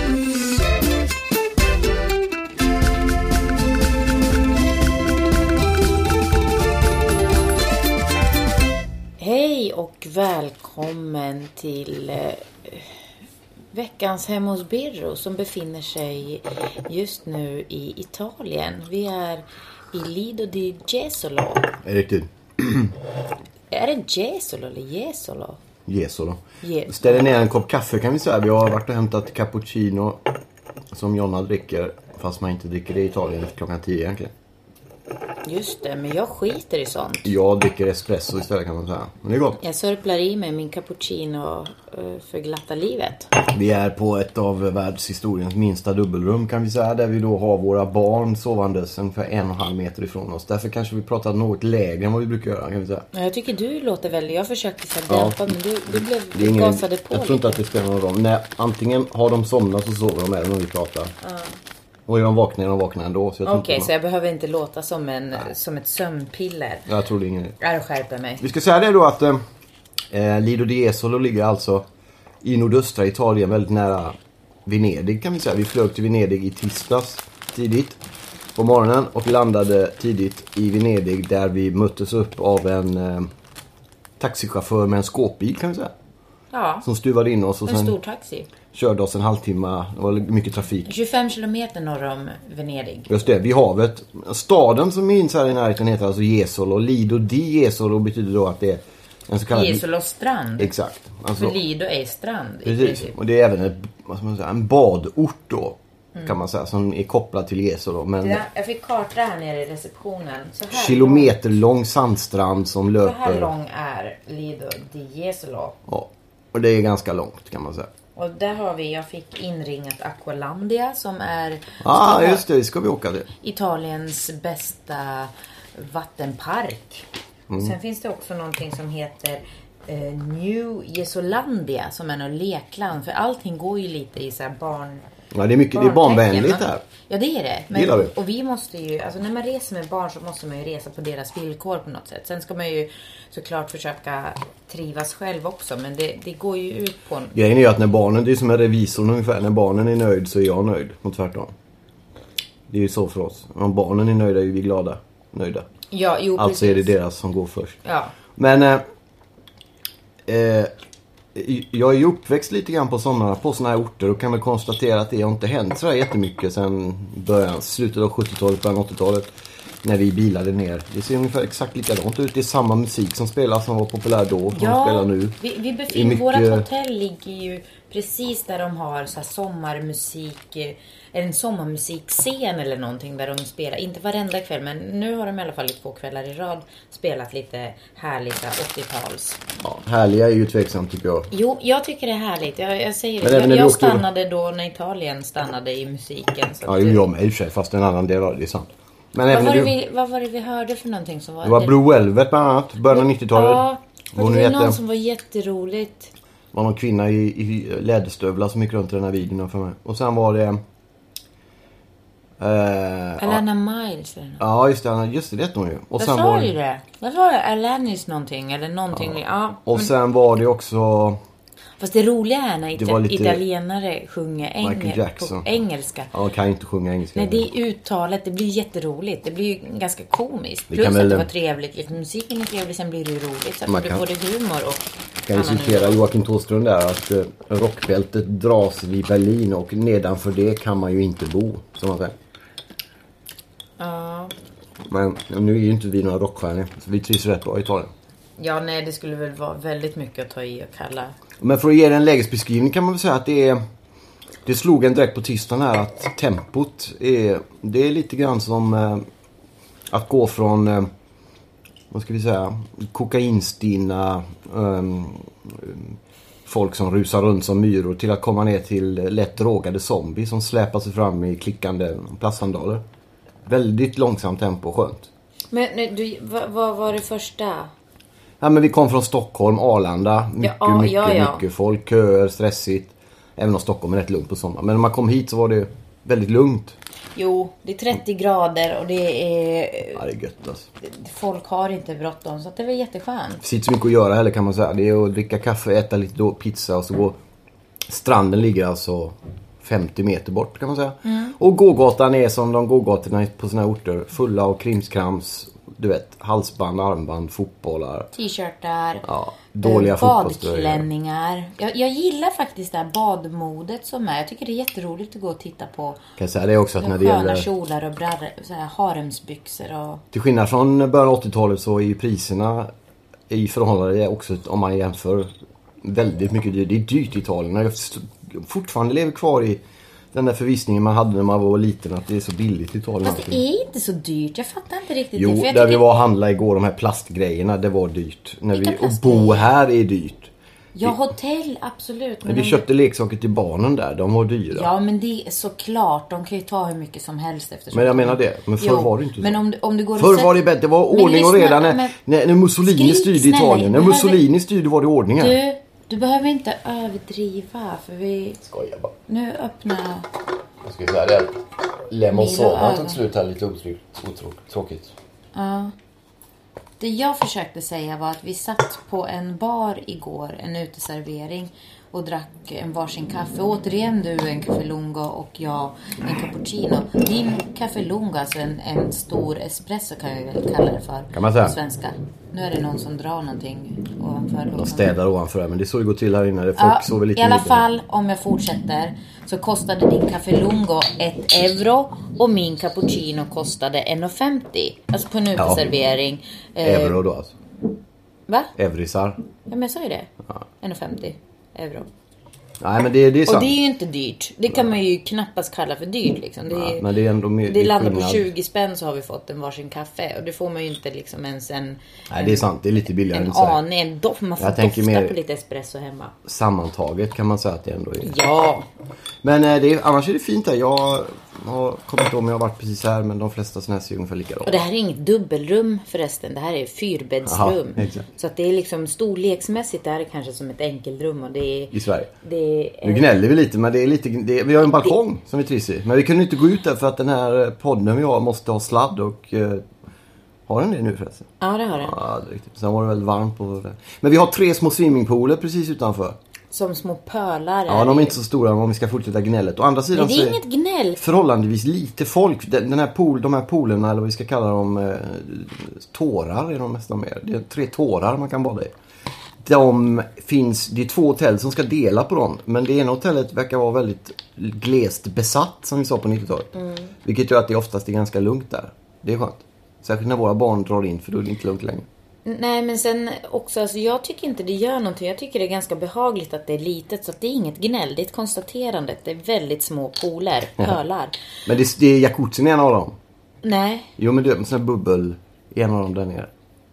Hej och välkommen till eh, veckans Hem hos Birro som befinner sig just nu i Italien. Vi är i Lido di Gesolo. Är riktigt. Är det Gesolo eller Gesolo? Gesolo. Gesolo. Ställer ner en kopp kaffe kan vi säga. Vi har varit och hämtat cappuccino som Jonna dricker. Fast man inte dricker det i Italien efter klockan 10 egentligen. Just det, men jag skiter i sånt. Jag dricker espresso istället kan man säga. Men det är gott. Jag sörplar i mig min cappuccino eh, för glatta livet. Vi är på ett av världshistoriens minsta dubbelrum kan vi säga. Där vi då har våra barn sovandes ungefär en och en halv meter ifrån oss. Därför kanske vi pratar något lägre än vad vi brukar göra kan vi säga. Ja, Jag tycker du låter väldigt... Jag försökte så här dämpa men du, du blev Det är ingen, gasade på jag tror lite. inte att det spelar någon roll. Nej, antingen har de somnat så sover de även om vi pratar. Och är de vakna är de vakna ändå. Så jag tror Okej, inte så jag behöver inte låta som, en, som ett sömnpiller. Jag tror det är ingen idé. Jag skärper mig. Vi ska säga det då att eh, Lido di Esolo ligger alltså i nordöstra Italien väldigt nära Venedig kan vi säga. Vi flög till Venedig i tisdags tidigt på morgonen och landade tidigt i Venedig där vi möttes upp av en eh, taxichaufför med en skåpbil kan vi säga. Ja, Som stuvade in oss och en sen stor taxi. körde oss en halvtimme. Det var mycket trafik. 25 kilometer norr om Venedig. Just det, vid havet. Staden som finns här i närheten heter alltså Jesolo. Lido di Jesolo betyder då att det är en så kallad... Isolos strand. Exakt. Alltså, För Lido är strand i Precis, princip. och det är även ett, vad ska man säga, en badort då. Kan man säga, som är kopplad till Jesu då. Men Ja, jag fick karta här nere i receptionen. Så här, kilometerlång sandstrand som lång, så här löper. lång är Lido di Jesolo. Ja, och det är ganska långt kan man säga. Och där har vi, jag fick inringat Aqualandia som är ah, ska vara just det, det ska vi åka till. Italiens bästa vattenpark. Mm. Sen finns det också någonting som heter eh, New Jesolandia som är något lekland. För allting går ju lite i så här barn... Ja, det är mycket, det är barnvänligt barntecken, va? här. Ja, det är det. gillar vi. Och vi måste ju, alltså när man reser med barn så måste man ju resa på deras villkor på något sätt. Sen ska man ju såklart försöka trivas själv också, men det, det går ju ut på... en- Grejen är ju att när barnen, det är som en revisorn ungefär. När barnen är nöjd så är jag nöjd. Och tvärtom. Det är ju så för oss. Om barnen är nöjda är ju vi glada. Nöjda. Ja, jo Alltså är det precis. deras som går först. Ja. Men eh, eh, jag är ju uppväxt lite grann på sådana på såna här orter och kan väl konstatera att det har inte hänt sådär jättemycket sen början, slutet av 70-talet, början av 80-talet. När vi bilade ner. Det ser ungefär exakt likadant ut. Det är samma musik som spelas som var populär då som Ja, spelar nu. Vi, vi I befinner, mycket- vårat hotell ligger ju precis där de har så här sommarmusik, eh, en sommarmusikscen eller någonting där de spelar, inte varenda kväll men nu har de i alla fall i två kvällar i rad spelat lite härligt så här 80-tals. Ja, härliga är ju tveksamt tycker jag. Jo, jag tycker det är härligt. Jag, jag säger Men det. även Jag, när vi jag åkte- stannade då när Italien stannade i musiken. Så Ja, att ju det- jag med i och för sig fast en annan del av det, det är sant. Men vad, även var det du, vi, vad var det vi hörde för någonting som var... det var Blue Velvet bland annat, början av 90-talet. Ja, Vad och hon det var heter. någon som var jätteroligt. Det var någon kvinna i, i läderstövlar som gick runt i den här videon för mig. Och sen var det... Eh, ja, Alana Miles eller något. ja, just det. Just det, det hette hon ju. Och Jag sen, sa var, ju det. Jag var Alanis någonting eller någonting. Ja. och sen var det också... Fast det roliga är när Det var lite- italienare sjunger Michael engel, Jackson. på engelska. Ja, hon kan ju inte sjunga engelska. Nej, det är uttalet. Det blir jätteroligt. Det blir ju ganska komiskt. Vi Plus kan att väl- det var trevligt. Liksom, musiken är trevlig, sen blir det ju roligt. Så Man att det kan- både humor och... kan ju annan citera Joakim Thåström där att eh, rockbältet dras vid Berlin och nedanför det kan man ju inte bo. Som man säger. Ja. Men nu är ju inte vi några rockstjärnor. Så vi trivs rätt bra i Italien. ja, nej, det skulle väl vara väldigt mycket att ta i och kalla. Men för att ge dig en lägesbeskrivning kan man väl säga att det är... Det slog en direkt på tisdagen här att tempot är... Det är lite grann som eh, att gå från... Eh, vad ska vi säga? Kokainstinna ehm, folk som rusar runt som myror till att komma ner till lätt drogade zombies som släpar sig fram i klickande plastsandaler. Väldigt långsamt tempo, skönt. Men nu, du, vad, vad var det första? Ja, men vi kom från Stockholm, Arlanda. Mycket, ja, mycket, ja, ja. mycket folk. Köer, stressigt. Även om Stockholm är rätt lugnt på sommaren. Men när man kom hit så var det väldigt lugnt. Jo, det är 30 grader och det är... Ja, det är gött alltså. Folk har inte bråttom så att det var jätteskönt. Det finns inte så mycket att göra heller kan man säga. Det är att dricka kaffe, äta lite då- pizza och så gå. Stranden ligger alltså 50 meter bort kan man säga. Mm. Och gågatan är som de gågatorna på sina orter. Fulla av krimskrams. Du vet, halsband, armband, fotbollar. T-shirtar, Ja, dåliga eh, fotbollströjor. badklänningar. Jag, jag gillar faktiskt det här badmodet som är. Jag tycker det är jätteroligt att gå och titta på. Kan jag säga det också att när det sköna gäller... kjolar och brarre, så här haremsbyxor och... Till skillnad från början av 80-talet så är ju priserna i förhållande också om man jämför väldigt mycket dyrt. Det är dyrt i Italien. Jag först- fortfarande lever kvar i den där förvissningen man hade när man var liten att det är så billigt i Italien. Fast det är inte så dyrt. Jag fattar inte riktigt Jo, det. jag där vi tycker- var och handlade igår, de här plastgrejerna, det var dyrt. När vi, Vilka och bo plastgrejer? här är dyrt. Ja, hotell absolut. Men vi om- köpte leksaker till barnen där, de var dyra. Ja, men det är såklart. De kan ju ta hur mycket som helst eftersom... Men jag menar det. Men förr Jo, var det inte så. Men om, du- om du går och Förr sätter- var det bättre, det var Men ordning och lyssna, reda när, men- när, när Mussolini Skrik, styrde snälla, Italien. När behöver- Mussolini styrde var det ordningar. Du, du behöver inte överdriva för vi... Skojar bara. Nu öppnar... Jag ska säga det. Lemon Milo Soda över. tog slut här lite otryggt. Otrå- tråkigt. Det jag försökte säga var att vi satt på en bar igår, en uteservering och drack en varsin kaffe. Återigen du en Café Lungo och jag en cappuccino. Din Café Lungo, alltså en, en stor espresso kan vi väl kalla det för Kan man säga. på svenska. Nu är det någon som drar någonting ovanför. De städar ovanför här men det är så det går till här inne. Folk Ja, sover lite I alla mindre. fall, om jag fortsätter, så kostade din Café Lungo 1 euro och min cappuccino kostade 1,50. Alltså på en uteservering. Eh, Euro då alltså. Va? Eurisar. Ja, men jag sa ju det. 1,50 euro. Nej men det, det är Och sant. det är ju inte dyrt. Det kan man ju knappast kalla för dyrt. Liksom. Det, är, Men det är ändå mer- det det är landar på skillnad. 20 spänn så har vi fått en varsin kaffe. Och det får man ju inte liksom ens en, Nej det är sant. Det är lite billigare än en så här. aning. En doft. Man får Jag tänker dofta mer- på lite espresso hemma. Sammantaget kan man säga att det ändå är. Ja. Men eh, det är, annars är det fint här. Jag har kommit ihåg om jag har varit precis här men de flesta sådana här ser ungefär Och likadana. det här är inget dubbelrum förresten. Det här är fyrbäddsrum. Aha, exakt. så att det är liksom storleksmässigt är det kanske som ett enkelrum. Och det är... I Sverige. Det är Nu gnäller vi lite men det är lite, det, vi har en balkong som vi trivs i. Men vi kunde inte gå ut där för att den här podden vi har måste ha sladd och eh, har den det nu förresten? Ja, det har det. Ja, det är riktigt. Sen var det väldigt varmt på Men vi har tre små swimmingpooler precis utanför. Som små pölar. Ja, är de är det inte så stora om vi ska fortsätta gnället. Å andra ju. Men sidan det så är inget gnäll. förhållandevis lite folk. Den den här pool, de här poolerna, eller vad vi ska kalla dem, eh, tårar är de nästan mer. Det är tre tårar man kan bada i. De finns, det är två hotell som ska dela på dem. Men det ena hotellet verkar vara väldigt glest besatt som vi sa på 90-talet. Mm. Vilket gör att det oftast är ganska lugnt där. Det är skönt. Särskilt när våra barn drar in för då är det inte lugnt längre. Nej men sen också, alltså jag tycker inte det gör någonting. Jag tycker det är ganska behagligt att det är litet. Så att det är inget gnäll, det är ett konstaterande. att Det är väldigt små pooler, pölar. Men det, det är jacuzzin i en av dem. Nej. Jo men du, en sån här bubbel i en av dem där nere.